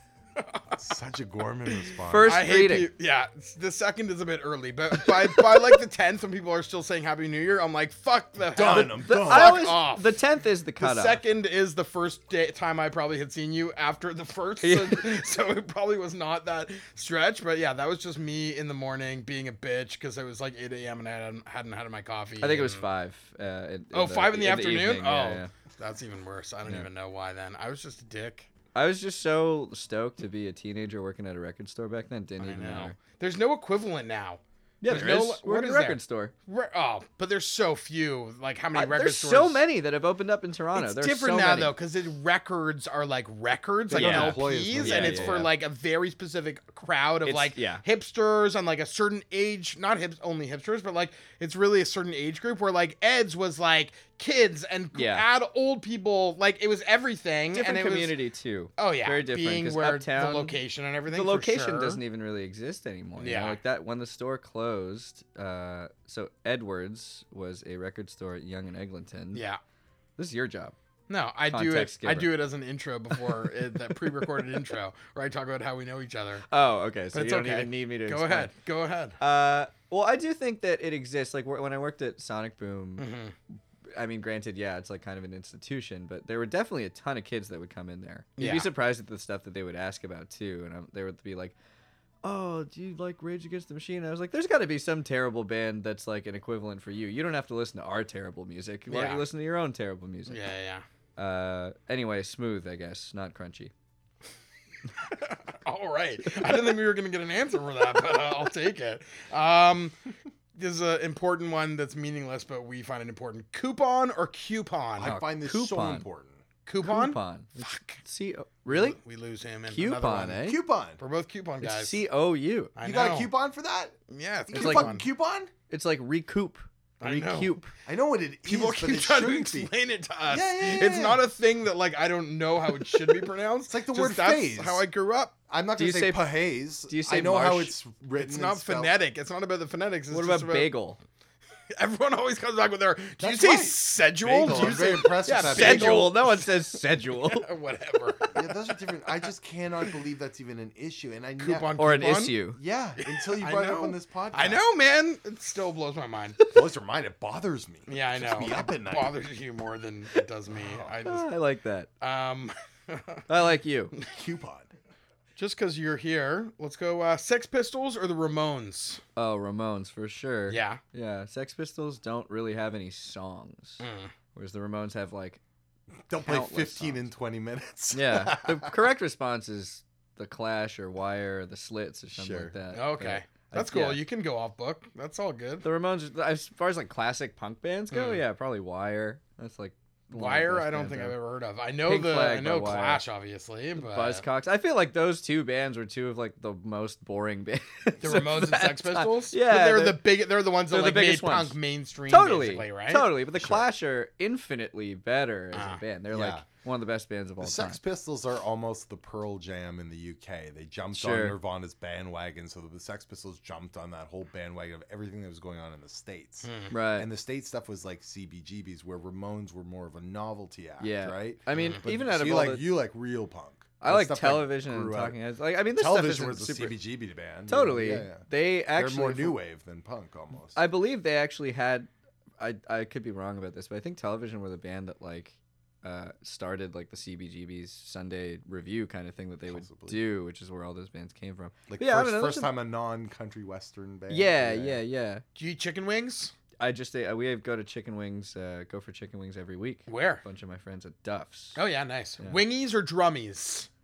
such a Gorman response. First I hate reading. you. Yeah, it's- the second is a bit early, but by by like the tenth, when people are still saying Happy New Year, I'm like, fuck the done. hell. I'm The, done. I Fuck always, off. the 10th is the The cutoff. second is the first day, time I probably had seen you after the first, so, so it probably was not that stretch. But yeah, that was just me in the morning being a bitch because it was like 8 a.m. and I hadn't, hadn't had my coffee. I think it was and- 5. Uh, in, Oh, five in the afternoon. evening, oh, yeah, yeah. that's even worse. I don't Yeah. even know why. Then I was just a dick. I was just so stoked to be a teenager working at a record store back then. Didn't I even know. matter. There's no equivalent now. Yeah, There's there is. no- We're what at a is record there? store. Re- Oh, but there's so few. Like how many I- record there's stores? so many that have opened up in Toronto. It's Oh, there's different so now many. though, because records are like records, They like don't LPs, employ as many and Yeah, it's yeah, for yeah. like a very specific crowd of It's- like yeah. hipsters and like a certain age. Not hip, only hipsters, but like it's really a certain age group where like Ed's was like kids and Yeah. add old people. Like it was everything. different and it was- community too. oh yeah, very different. Being 'cause where uptown, the location and everything. the for location sure. doesn't e-, even really exist anymore. you know, Yeah. like that when the store closed. Uh, so Edwards was a record store at Young and Eglinton. Yeah, This is your job. No, I do it. Context I giver. do it as an intro before it, that pre-recorded intro where I talk about how we know each other. Oh, okay. So That's you don't okay. even need me to. Go explain. ahead. Go ahead. Uh, well, I do think that it exists. Like wh- when I worked at Sonic Boom, Mm-hmm, I mean, granted, yeah, it's like kind of an institution, but there were definitely a ton of kids that would come in there. You'd Yeah. be surprised at the stuff that they would ask about too, and um, they would be like, "Oh, do you like Rage Against the Machine?" And I was like, "There's got to be some terrible band that's like an equivalent for you. You don't have to listen to our terrible music. Why don't Yeah. you listen to your own terrible music?" Yeah, yeah. Uh, anyway, smooth, I guess, not crunchy. All right. I didn't think we were going to get an answer for that, but uh, I'll take it. Um, there's an important one that's meaningless, but we find it important. Coupon or coupon? I Oh, find this so coupon. important. coupon? Coupon. It's Fuck. C. Really? We lose him. And another Coupon, one. eh? Coupon. We're both coupon guys. It's C O U. I You got know. a coupon for that? Yeah, it's You It's get coupon. a like- fucking coupon? It's like recoup. I know. Recoup. I know what it is. People but keep it trying to shouldn't be. explain it to us. Yeah, yeah, yeah, it's yeah. not a thing that like I don't know how it should be pronounced. It's like the Just word that's phase. how I grew up. I'm not Do going you to say, say- pahaze. do you say I know how marsh? it's written. It's and not spelled. phonetic. It's not about the phonetics. It's What just about bagel? Everyone always comes back with their. Do you That's say right. schedule? Bagel. Do you I'm say very impressed yeah, with that. bagel. Schedule. No one says schedule. whatever? Yeah, those are different. I just cannot believe that's even an issue. And I ne- Coupon or an coupon? issue. Yeah, until you I brought it up know. on this podcast. I know, man. It still blows my mind. Those are mine. It bothers me. Yeah, I It know. Keeps me up at It night. Oh. bothers you more than it does me. I just Ah, I like that. um, I like you. Coupon. just because you're here, let's go. Uh, Sex Pistols or the Ramones? Oh, Ramones for sure. Yeah. Yeah. Sex Pistols don't really have any songs, Mm. whereas the Ramones have like. Don't play Countless 15 songs. and 20 minutes. Yeah. the correct response is the Clash or Wire or the Slits or something Sure. like that. Okay. but I- That's cool. Uh, yeah. You can go off book. That's all good. The Ramones, as far as like classic punk bands go, Mm. yeah, probably Wire. That's like. one of the Wire, best I don't bands think I've ever. ever heard of. I know Pink the Flag I by know Wire. Clash, obviously, but Buzzcocks. I feel like those two bands were two of like the most boring bands. the of Ramones and that Sex time. Pistols. but Yeah, they're they're- the big. They're the ones that they're the like made biggest ones. punk mainstream. totally, basically, right? totally. But the Sure. Clash are infinitely better as Ah, a band. They're yeah. like one of the best bands of all The time. Sex Pistols are almost the Pearl Jam in the UK. They jumped on Sure. Nirvana's bandwagon, so the Sex Pistols jumped on that whole bandwagon of everything that was going on in the Hmm. States. right. And the States stuff was like CBGBs, where Ramones were more of a novelty act, yeah. right? I mean, Mm, But even so out of you all like the, you like real punk. I The like stuff television and grew out- talking heads. Like I mean, this Television stuff isn't was the super. CBGB band. Totally. Yeah, yeah. They actually They're more from- new wave than punk almost. I believe they actually had. I I could be wrong about this, but I think Television were the band that like uh, started like the CBGB's Sunday review kind of thing that they Possibly. would do, which is where all those bands came from. like yeah, I first, don't know, first that's a- time a non-country western band. Yeah, yeah, yeah. Do you eat chicken wings? I just ate, we go to chicken wings, uh, go for chicken wings every week. Where? A bunch of my friends at Duff's. Oh yeah, nice. Yeah. Wingies or drummies?